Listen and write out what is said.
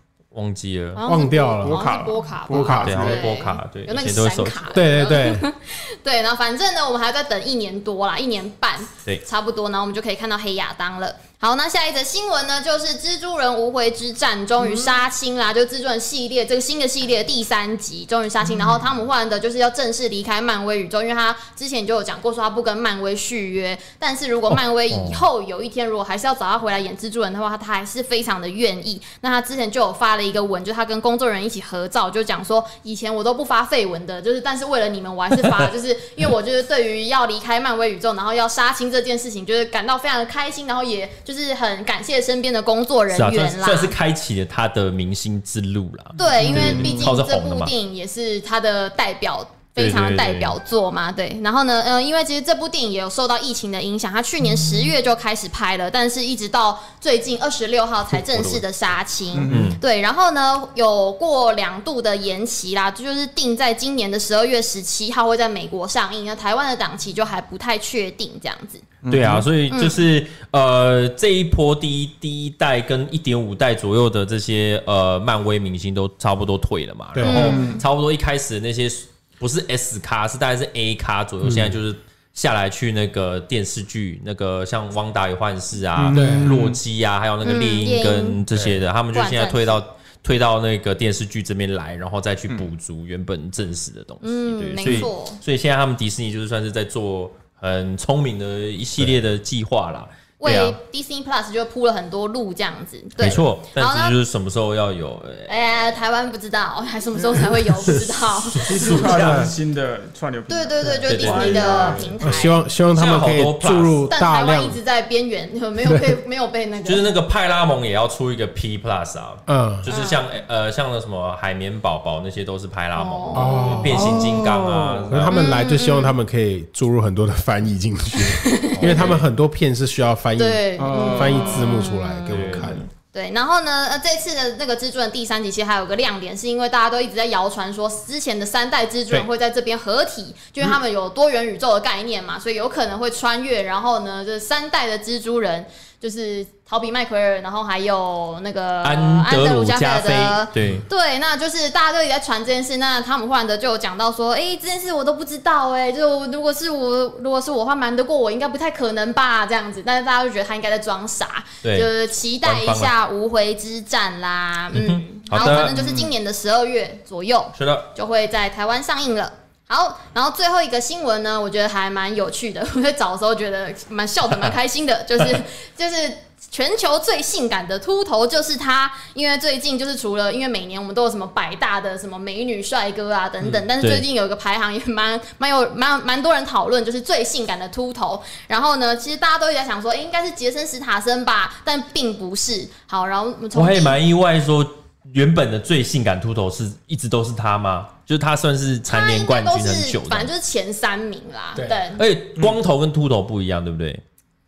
忘记了，好像是忘掉了好像是波卡吧，波卡对，之好类的像波卡，对，有以那个前都会闪收集。卡，对对对， 对，然后反正呢，我们还要再等一年多啦，一年半，对差不多，然后我们就可以看到黑亚当了。好，那下一则新闻呢，就是蜘蛛人无悔之战终于杀青啦，就蜘蛛人系列这个新的系列的第三集终于杀青，然后汤姆·霍兰德就是要正式离开漫威宇宙，因为他之前就有讲过说他不跟漫威续约，但是如果漫威以后有一天如果还是要找他回来演蜘蛛人的话，他还是非常的愿意。那他之前就有发了一个文，就他跟工作人员一起合照，就讲说以前我都不发绯闻的，就是但是为了你们我还是发，就是因为我就是对于要离开漫威宇宙，然后要杀青这件事情，就是感到非常的开心，然后也就是很感谢身边的工作人是啊，算员啦。算是开启了他的明星之路啦。对，因为毕竟靠着这红的部嘛电影也是他的代表。对非常的对对代表作嘛，对。然后呢，呃，因为其实这部电影也有受到疫情的影响，它去年十月就开始拍了，但是一直到最近二十六号才正式的杀青。嗯对。然后呢，有过两度的延期啦，就是定在今年的十二月十七号会在美国上映，那台湾的档期就还不太确定这样子。对啊，所以嗯就是呃，这一波第一第一代跟一点五代左右的这些呃漫威明星都差不多退了嘛，对然嗯后差不多一开始那些不是 S 咖，是大概是 A 咖左右，现在就是。下来去那个电视剧，那个像《汪达与幻视》啊，对洛基啊，还有那个嗯猎猎鹰鹰跟这嗯些的，他们就现在冠战退到退到那个电视剧这边来，然后再去补足原本正史的东西。嗯，对，所没以错。所以现在他们迪士尼就是算是在做很聪明的一系列的计划啦。对为啊， Disney Plus 就铺了很多路这样子，对没错。好但那是就是什么时候要有？呃哎、台湾不知道， 还什么时候才 会有不知道。其实它是新的串流平对台，对对，就是迪对士尼的平台我。希望希望他们可以注入但台大湾量一，直在边缘， 没有被没有被那个。就是那个派拉蒙也要出一个 P Plus 啊，哦嗯，就是像呃像那什么海绵宝宝那些都是派拉蒙，哦对变形金刚啊，哦然后他们来就希望他们可以注入很多的翻译进去，因为他们很多片是需要翻译对、嗯哦翻译字幕出来给对我们看。对，然后呢，呃，这次的那个蜘蛛人第三集其实还有个亮点，是因为大家都一直在谣传说之前的三代蜘蛛对人会在这边合体，就是他们有多元宇宙的概念嗯嘛，所以有可能会穿越。然后呢，就是三代的蜘蛛人就是逃避麦奎尔，然后还有那个安德鲁加加菲的，对。对，那就是大家都一直在传这件事。那汤姆·霍兰德就有讲到说，哎、这件事我都不知道、哎，就如果是我，如果是我的话，瞒得过我，应该不太可能吧，这样子。但是大家就觉得他应该在装傻，就对是期待一官方啊下无回之战啦，嗯，好然的后反正就是今年的十二月左右，是的，就会在台湾上映了。好，然后最后一个新闻呢，我觉得还蛮有趣的。 我在找的时候觉得蛮笑的，蛮开 心的，就是就是全球最性感的秃头就是他，因为最近就是除了因为每年我们都有什么百大的什么美女帅哥啊等等，但嗯是对最近有一个排行也蛮蛮有蛮蛮多人讨论，就是最性感的秃头。然后呢，其实大家都一直在想说，哎、应该是杰森斯塔森吧，但并不是。好，然后我们我从还第一蛮意外，说原本的最性感秃头是一直都是他吗？就是他算是他蝉联应冠该都军是很久反正的，就是前三名啦，对对而且光头跟秃头不一样，对不对？